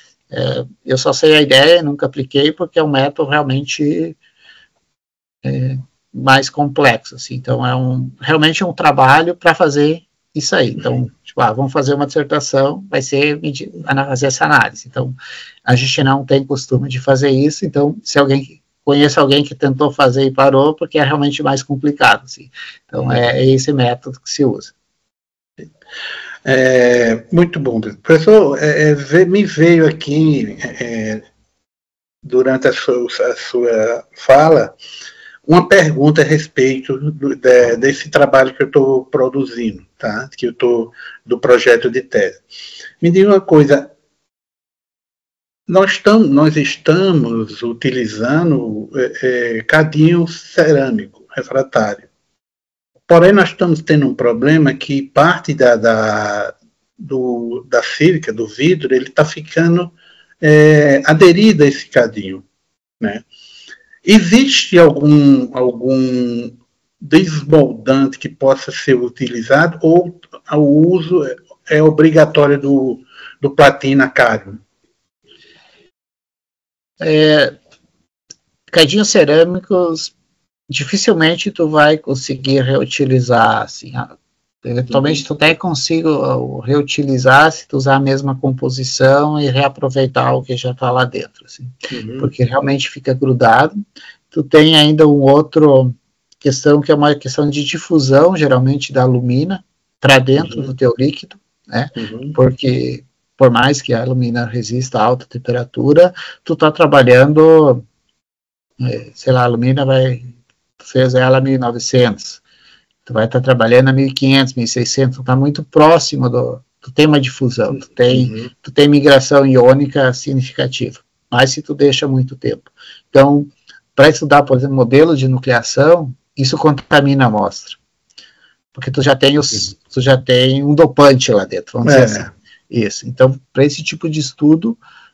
É, eu só sei a ideia, nunca apliquei, porque é um método realmente é, mais complexo, assim, então é um, realmente é um trabalho para fazer isso aí. Então, tipo, ah, vamos fazer uma dissertação, vai ser fazer essa análise. Então, a gente não tem costume de fazer isso, então, se alguém conhece alguém que tentou fazer e parou, porque é realmente mais complicado, assim. Então, é, é esse método que se usa. É, muito bom. Professor, é, é me veio aqui, é, durante a sua, a sua fala, uma pergunta a respeito do, de, desse trabalho que eu estou produzindo, tá? Que eu estou do projeto de tese. Me diga uma coisa. Nós, estamos, nós estamos utilizando é, é, cadinho cerâmico refratário. Porém, nós estamos tendo um problema que parte da, da, do, da sílica, do vidro, ele está ficando é, aderido a esse cadinho. Né? Existe algum, algum desmoldante que possa ser utilizado ou o uso é obrigatório do, do platina cário? É, cadinhos cerâmicos dificilmente tu vai conseguir reutilizar assim eventualmente uhum. tu até consigo uh, reutilizar se tu usar a mesma composição e reaproveitar o que já está lá dentro assim uhum. porque realmente fica grudado tu tem ainda um outro questão que é uma questão de difusão, geralmente da alumina, para dentro uhum. do teu líquido, né? Uhum. Porque por mais que a alumina resista a alta temperatura, tu está trabalhando, é, sei lá, a alumina vai, fez ela a 1900, tu vai estar tá trabalhando a 1500, 1600, tu está muito próximo do, tu tem uma difusão, tu tem, uhum. tu tem migração iônica significativa, mas se tu deixa muito tempo. Então, para estudar, por exemplo, modelo de nucleação, isso contamina a amostra. Porque tu já tem, os, tu já tem um dopante lá dentro, vamos é. dizer assim. Isso. Então, para esse tipo de estudo,